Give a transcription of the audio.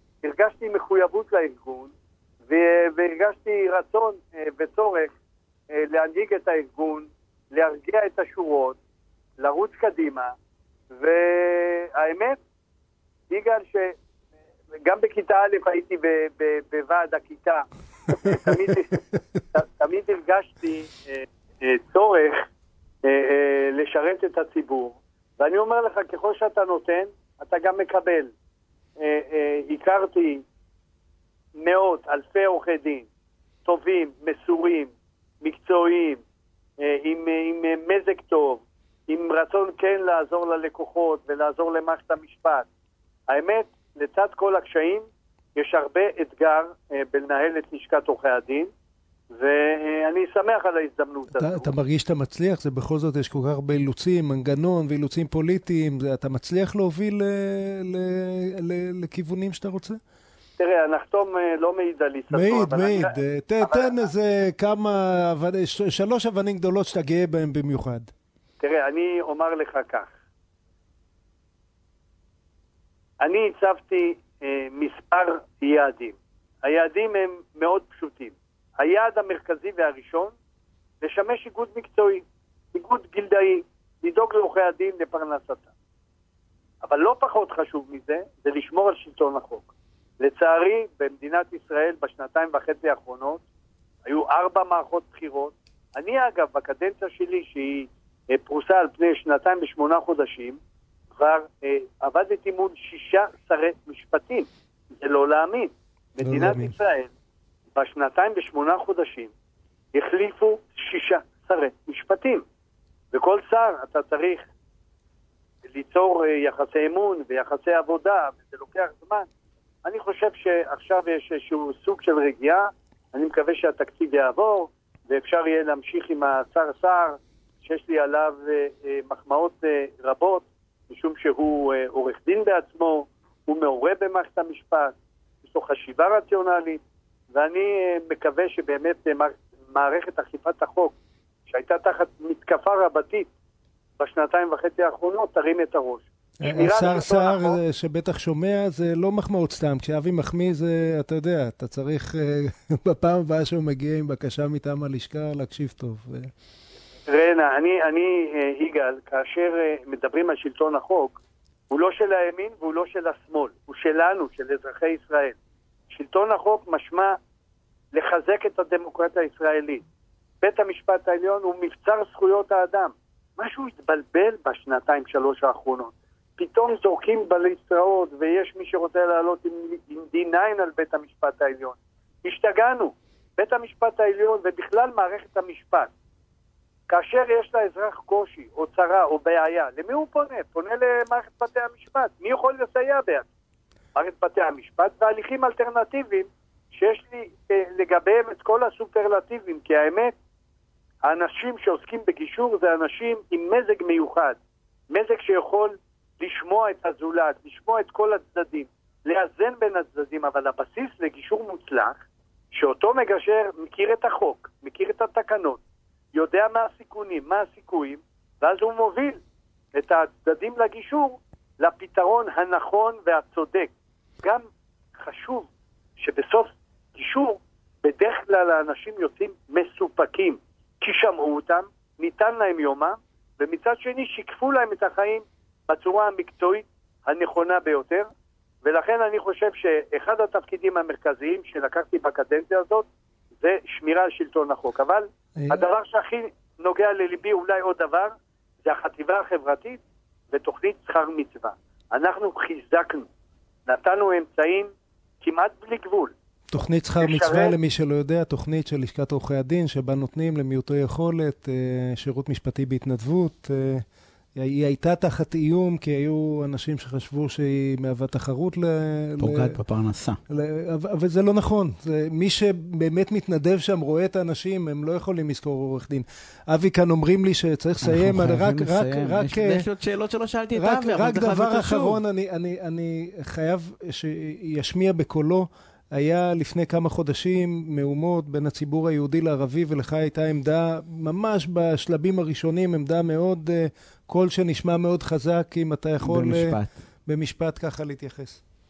הרגשתי מחויבות לארגון, והרגשתי רצון אה, וצורך אה, להנהיג את הארגון, להרגיע את השורות, לרוץ קדימה, והאמת, יגאל, שגם בכיתה א' הייתי בוועד הכיתה, תמיד, תמיד הרגשתי אה, צורך לשרת את הציבור. ואני אומר לך, ככל שאתה נותן, אתה גם מקבל. אה, אה, הכרתי מאות, אלפי עורכי דין, טובים, מסורים, מקצועיים, אה, עם, עם מזג טוב, עם רצון כן לעזור ללקוחות ולעזור למערכת המשפט. האמת, לצד כל הקשיים, יש הרבה אתגר בלנהל את לשכת עורכי הדין, ואני שמח על ההזדמנות אתה, הזו. אתה מרגיש שאתה מצליח? זה בכל זאת, יש כל כך הרבה אילוצים, מנגנון ואילוצים פוליטיים. אתה מצליח להוביל ל, ל, ל, לכיוונים שאתה רוצה? תראה, הנחתום אה, לא מעיד על עיסתו. מעיד, מעיד. אני... ת, אבל... תן איזה כמה, שלוש אבנים גדולות שאתה גאה בהן במיוחד. תראה, אני אומר לך כך. אני הצבתי אה, מספר יעדים. היעדים הם מאוד פשוטים. היעד המרכזי והראשון, לשמש איגוד מקצועי, איגוד גילדאי, לדאוג לעורכי הדין לפרנסתם. אבל לא פחות חשוב מזה, זה לשמור על שלטון החוק. לצערי, במדינת ישראל בשנתיים וחצי האחרונות היו ארבע מערכות בחירות. אני אגב, בקדנציה שלי, שהיא אה, פרוסה על פני שנתיים ושמונה חודשים, כבר אה, עבדתי מול שישה שרי משפטים. זה לא להאמין. לא מדינת להאמין. ישראל בשנתיים ושמונה חודשים החליפו שישה שרי משפטים. וכל שר אתה צריך ליצור אה, יחסי אמון ויחסי עבודה, וזה לוקח זמן. אני חושב שעכשיו יש איזשהו סוג של רגיעה, אני מקווה שהתקציב יעבור, ואפשר יהיה להמשיך עם השר סער, שיש לי עליו אה, אה, מחמאות רבות, משום שהוא אה, עורך דין בעצמו, הוא מעורה במערכת המשפט, יש לו חשיבה רציונלית, ואני אה, מקווה שבאמת אה, מערכת אכיפת החוק, שהייתה תחת מתקפה רבתית בשנתיים וחצי האחרונות, תרים את הראש. השר סער שבטח שומע, זה לא מחמאות סתם. כשאבי מחמיא זה, אתה יודע, אתה צריך בפעם הבאה שהוא מגיע עם בקשה מטעם הלשכה להקשיב טוב. רנה, אני, אני, יגאל, כאשר מדברים על שלטון החוק, הוא לא של הימין והוא לא של השמאל, הוא שלנו, של אזרחי ישראל. שלטון החוק משמע לחזק את הדמוקרטיה הישראלית. בית המשפט העליון הוא מבצר זכויות האדם. משהו התבלבל בשנתיים שלוש האחרונות. פתאום זורקים בליסטראות ויש מי שרוצה לעלות עם, עם D9 על בית המשפט העליון. השתגענו. בית המשפט העליון ובכלל מערכת המשפט כאשר יש לאזרח קושי או צרה או בעיה, למי הוא פונה? פונה למערכת בתי המשפט. מי יכול לסייע ביד? מערכת בתי המשפט והליכים אלטרנטיביים שיש לי אה, לגביהם את כל הסופרלטיבים, כי האמת, האנשים שעוסקים בגישור זה אנשים עם מזג מיוחד, מזג שיכול לשמוע את הזולת, לשמוע את כל הצדדים, לאזן בין הצדדים, אבל הבסיס לגישור מוצלח, שאותו מגשר מכיר את החוק, מכיר את התקנות, יודע מה הסיכונים, מה הסיכויים, ואז הוא מוביל את הצדדים לגישור לפתרון הנכון והצודק. גם חשוב שבסוף גישור, בדרך כלל האנשים יוצאים מסופקים, כי שמעו אותם, ניתן להם יומם, ומצד שני שיקפו להם את החיים בצורה המקצועית הנכונה ביותר, ולכן אני חושב שאחד התפקידים המרכזיים שלקחתי בקדנציה הזאת זה שמירה על שלטון החוק. אבל אה. הדבר שהכי נוגע לליבי, אולי עוד דבר, זה החטיבה החברתית ותוכנית שכר מצווה. אנחנו חיזקנו, נתנו אמצעים כמעט בלי גבול. תוכנית שכר מצווה, למי שלא יודע, תוכנית של לשכת עורכי הדין, שבה נותנים למיעוטי יכולת אה, שירות משפטי בהתנדבות. אה, היא הייתה תחת איום, כי היו אנשים שחשבו שהיא מהווה תחרות ל... פוגעת ל... בפרנסה. ל... אבל זה לא נכון. זה... מי שבאמת מתנדב שם, רואה את האנשים, הם לא יכולים לזכור עורך דין. אבי כאן אומרים לי שצריך לסיים, אנחנו חייבים רק, לסיים. רק, יש, רק, יש עוד שאלות שלא שאלתי את אבי, אבל רק דבר אחרון, אני, אני, אני חייב שישמיע בקולו. היה לפני כמה חודשים מהומות בין הציבור היהודי לערבי, ולך הייתה עמדה, ממש בשלבים הראשונים, עמדה מאוד, אה, קול שנשמע מאוד חזק, אם אתה יכול... אה, במשפט. במשפט ככה להתייחס.